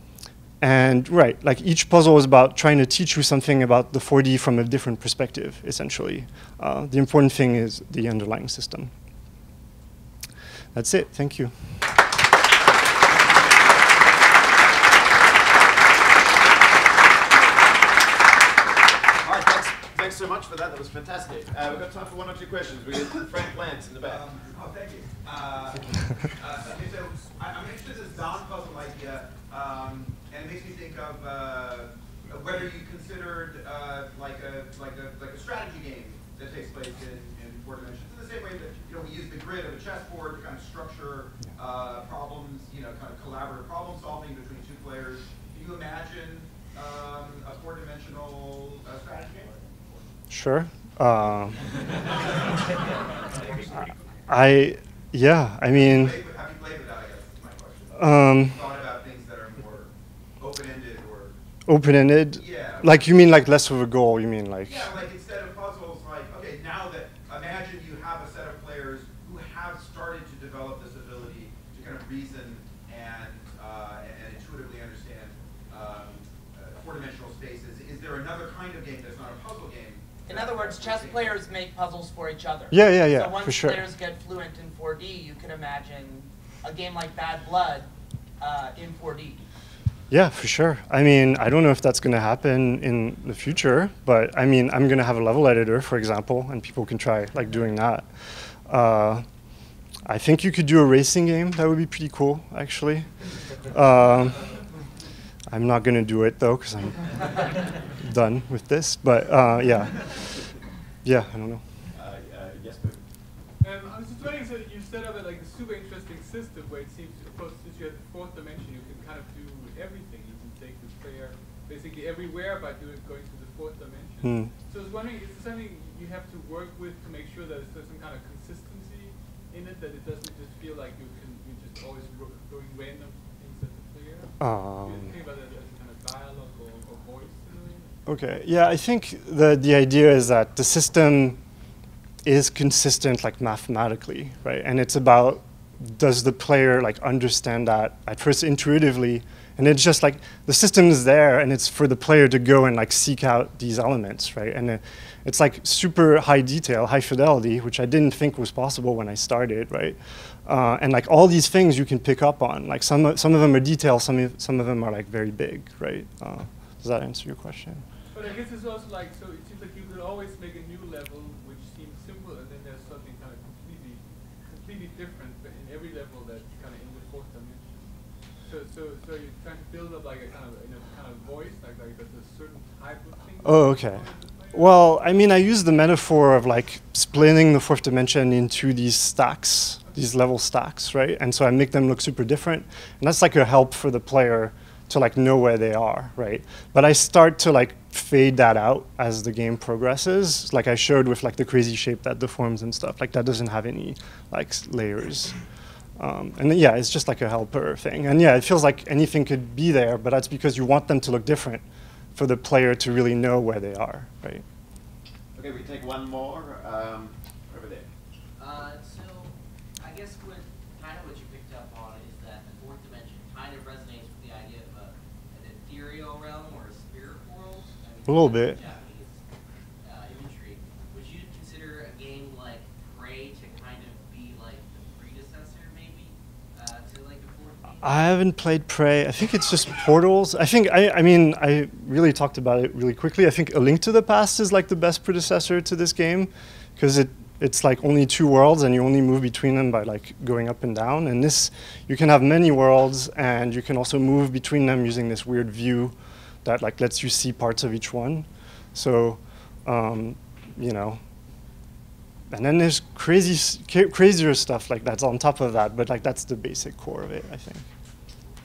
and right, like each puzzle is about trying to teach you something about the 4D from a different perspective, essentially. Uh, the important thing is the underlying system. That's it. Thank you. thanks so much for that. That was fantastic. Uh, we've got time for one or two questions. We have Frank Lantz in the back. Um, oh, thank you. Uh, uh, so I, I'm interested in this Don puzzle idea, um, and it makes me think of uh, whether you considered uh, like a like a like a strategy game that takes place in, in four dimensions. In the same way that you know we use the grid of a chessboard to kind of structure uh, problems, you know, kind of collaborative problem solving between two players. Can you imagine um, a four-dimensional uh, strategy game? Sure. Uh, I yeah. I mean, Have you played with that? I guess is my question. um, about things that are more open-ended or open-ended. Yeah. Like you mean like less of a goal? You mean like? yeah, like instead of puzzles, like okay, now that imagine you have a set of players who have started to develop this ability to kind of reason and uh, and intuitively understand um, uh, four-dimensional spaces. Is there another kind of game that's not a puzzle game? Words, chess players make puzzles for each other. Yeah, yeah, yeah, So once for sure. players get fluent in 4D, you can imagine a game like Bad Blood uh, in 4D. Yeah, for sure. I mean, I don't know if that's going to happen in the future, but I mean, I'm going to have a level editor, for example, and people can try like doing that. Uh, I think you could do a racing game. That would be pretty cool, actually. Um, I'm not going to do it though, because I'm done with this. But uh, yeah, yeah, I don't know. Uh, uh, yes, Boo. Um, I was just wondering, so you set up a, like a super interesting system where it seems, of course, since you have the fourth dimension, you can kind of do everything. You can take the player basically everywhere by doing going to the fourth dimension. Hmm. So I was wondering, is there something you have to work with to make sure that there's some kind of consistency in it, that it doesn't just feel like you can you just always ro- doing random things at the player? Um, do you think about that as kind of dialogue or, or voice in a way? Okay. Yeah, I think the the idea is that the system is consistent like mathematically, right? And it's about does the player like understand that at first intuitively and it's just like the system is there and it's for the player to go and like seek out these elements, right? And it, it's like super high detail, high fidelity, which I didn't think was possible when I started, right? Uh, and like all these things you can pick up on. Like some some of them are detail, some some of them are like very big, right? Uh, does that answer your question? I guess it's also like, so it seems like you could always make a new level which seems simple, and then there's something kind of completely, completely different but in every level that's kind of in the fourth dimension. So, so, so you're trying to build up like a kind of, in a kind of voice, like, like there's a certain type of thing. Oh, okay. want to play? Well, I mean, I use the metaphor of like splitting the fourth dimension into these stacks, these level stacks, right? And so I make them look super different, and that's like a help for the player to like know where they are, right? But I start to like fade that out as the game progresses, like I showed with like the crazy shape that deforms and stuff. Like that doesn't have any like layers. Um, and then, yeah, it's just like a helper thing. And yeah, it feels like anything could be there, but that's because you want them to look different for the player to really know where they are, right? Okay, we take one more um, over there. Uh, so I guess what kind of what you picked up on is that the fourth dimension kind of resonates with the idea of a, an ethereal realm or a spirit world. I mean, A little bit. Japanese uh, imagery. Would you consider a game like Prey to kind of be like the predecessor, maybe, uh, to like the fourth? game? I haven't played Prey. I think it's just Portals. I think I, I mean I really talked about it really quickly. I think A Link to the Past is like the best predecessor to this game because it it's like only two worlds and you only move between them by like going up and down. And this you can have many worlds and you can also move between them using this weird view that like lets you see parts of each one. So um, you know. And then there's crazy, ca- crazier stuff like that's on top of that, but like that's the basic core of it, I think.